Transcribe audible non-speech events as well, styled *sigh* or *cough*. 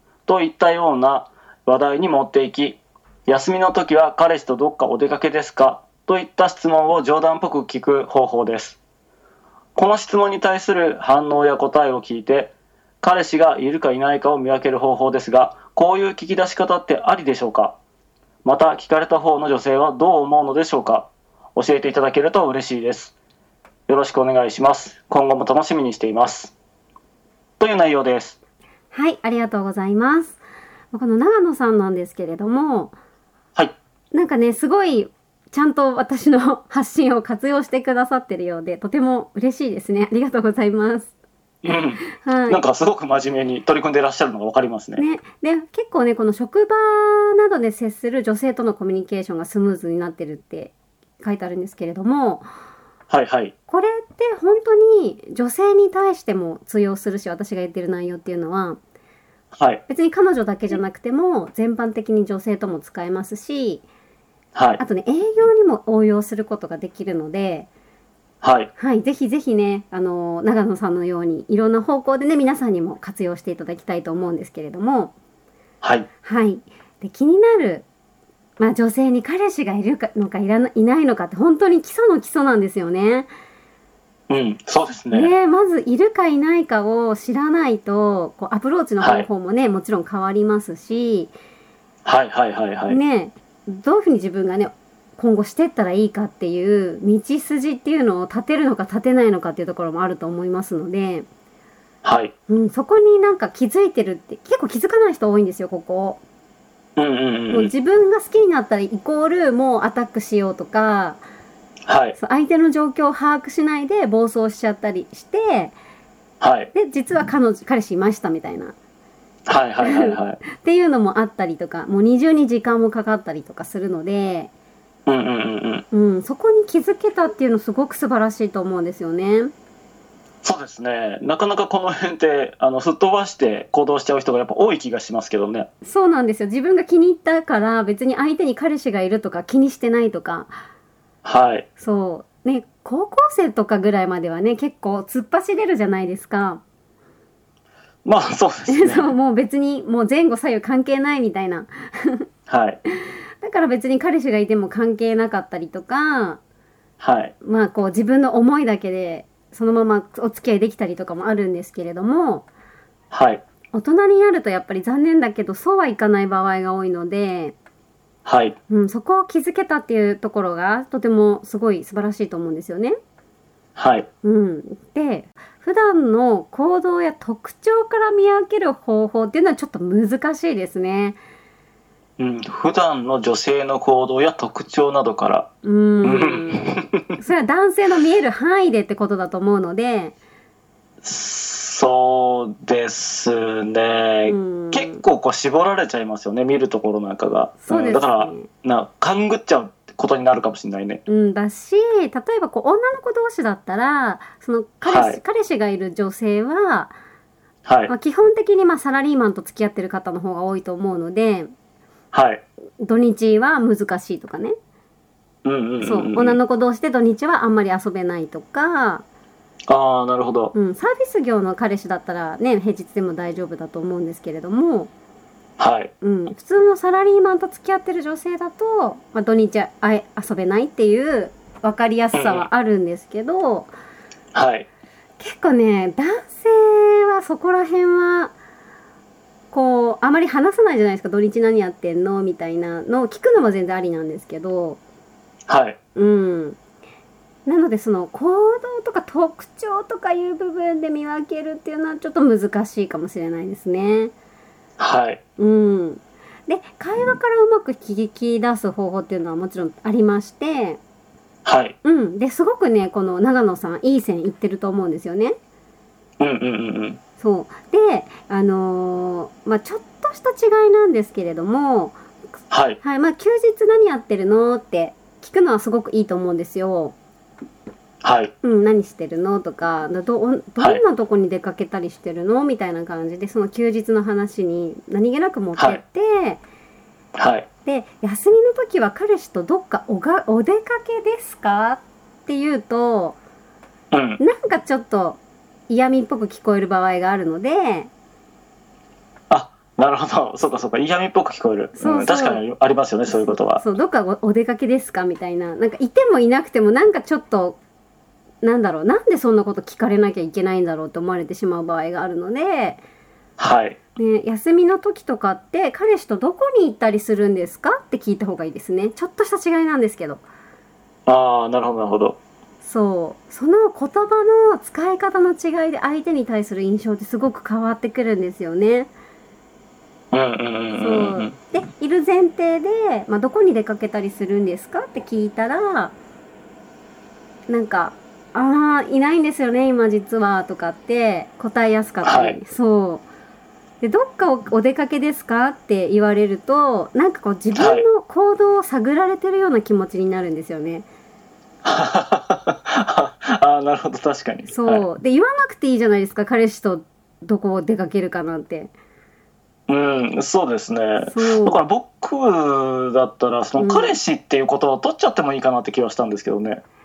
といったような話題に持っていき、休みの時は彼氏とどっかお出かけですかといった質問を冗談っぽく聞く方法です。この質問に対する反応や答えを聞いて、彼氏がいるかいないかを見分ける方法ですが、こういう聞き出し方ってありでしょうかまた聞かれた方の女性はどう思うのでしょうか教えていただけると嬉しいです。よろしくお願いします。今後も楽しみにしています。という内容です。はい、ありがとうございます。この長野さんなんですけれども、はい。なんかね、すごい、ちゃんと私の発信を活用してくださってるようで、とても嬉しいですね。ありがとうございます。うんはい。なんかすごく真面目に取り組んでらっしゃるのが分かりますね。ね、で結構ねこの職場などで接する女性とのコミュニケーションがスムーズになってるって書いてあるんですけれどもはいはい。これって本当に女性に対しても通用するし私が言ってる内容っていうのははい。別に彼女だけじゃなくても全般的に女性とも使えますしはいあ。とね営業にも応用することができるので、はい。はい、ぜひぜひねあの長野さんのようにいろんな方向でね皆さんにも活用していただきたいと思うんですけれども、はい。はい、で気になる、まあ、女性に彼氏がいるかのかいらないないのかって本当に基礎の基礎なんですよね。うん。そうですね。ねまずいるかいないかを知らないとこうアプローチの方法もね、もちろん変わりますし。はいはいはいはい。ねどういうふうに自分がね今後してったらいいかっていう道筋っていうのを立てるのか立てないのかっていうところもあると思いますので、はい。うん、そこになんか気づいてるって結構気づかない人多いんですよここ、うんうんうんもううん。自分が好きになったらイコールもうアタックしようとかはい。そう相手の状況を把握しないで暴走しちゃったりしてはい。で実は彼女彼氏いましたみたいなはいはいはいはい。っていうのもあったりとかもう二重に時間もかかったりとかするのでうんうんうんうん。うん、そこに気づけたっていうのすごく素晴らしいと思うんですよね。そうですね。なかなかこの辺って、あの、すっ飛ばして行動しちゃう人がやっぱ多い気がしますけどね。そうなんですよ。自分が気に入ったから別に相手に彼氏がいるとか気にしてないとか、はい。そう。ね、高校生とかぐらいまではね、結構突っ走れるじゃないですか。。まあそうですね *laughs* そうもう別にもう前後左右関係ないみたいなはい。だから別に彼氏がいても関係なかったりとかはい。まあこう自分の思いだけでそのままお付き合いできたりとかもあるんですけれどもはい。大人になるとやっぱり残念だけどそうはいかない場合が多いので、はい。うん、そこを気づけたっていうところがとてもすごい素晴らしいと思うんですよね。はい。うん、で普段の行動や特徴から見分ける方法っていうのはちょっと難しいですね。うん。普段の女性の行動や特徴などから。うん、 *laughs* それは男性の見える範囲でってことだと思うので、そうですね。うん、結構こう絞られちゃいますよね。見るところなんかが。そうですねんだから、な、勘ぐっちゃうことになるかもしれないね。うん、だし例えばこう女の子同士だったらその彼氏,、はい彼氏がいる女性は、はいま。あ、基本的にまあサラリーマンと付き合ってる方の方が多いと思うのではい。土日は難しいとかね、うんうんうん、うん。そう女の子同士で土日はあんまり遊べないとか、ああ、なるほど。うん、サービス業の彼氏だったらね平日でも大丈夫だと思うんですけれども、はい。うん、普通のサラリーマンと付き合ってる女性だと、まあ、土日はあえ遊べないっていう分かりやすさはあるんですけど。はい。結構ね男性はそこら辺はこうあまり話さないじゃないですか土日何やってんのみたいなのを聞くのも全然ありなんですけどはい。うんなのでその行動とか特徴とかいう部分で見分けるっていうのはちょっと難しいかもしれないですね。はい。うん、で会話からうまく聞き出す方法っていうのはもちろんありまして、はい。うん、ですごくねこの長野さんいい線いってると思うんですよね。うんうんうんうん。そうであのーまあちょっとした違いなんですけれども、はい。はいまあ、休日何やってるのって聞くのはすごくいいと思うんですよ。はい。うん、何してるのとかどどどんなとこに出かけたりしてるの、みたいな感じでその休日の話に何気なく持ってって、はい。で休みの時は彼氏とどっかおがお出かけですかって言うとうん。なんかちょっと嫌味っぽく聞こえる場合があるのであ、なるほど。そうかそうか。嫌味っぽく聞こえる。、そうそうん確かにありますよね、そういうことは。そうどっかおお出かけですかみたいななんかいてもいなくてもなんかちょっとなんだろうなんでそんなこと聞かれなきゃいけないんだろうって思われてしまう場合があるので、ね、はい。休みの時とかって彼氏とどこに行ったりするんですかって聞いた方がいいですねちょっとした違いなんですけどああ、なるほど、なるほど。そうその言葉の使い方の違いで相手に対する印象ってすごく変わってくるんですよね。うんうんうんそうんう。うんでいる前提で、まあ、どこに出かけたりするんですかって聞いたらなんか「ああいないんですよね今実は」とかって答えやすかったり、はいそうでどっかおお出かけですかって言われるとなんかこう自分の行動を探られてるような気持ちになるんですよね。あ *laughs* あ、なるほど、確かに。そう、はいで言わなくていいじゃないですか彼氏とどこを出かけるかなんて。うん、そうですね。そうだから僕だったら、そうんの彼氏っていうことを取っちゃってもいいかなって気はしたんですけどね。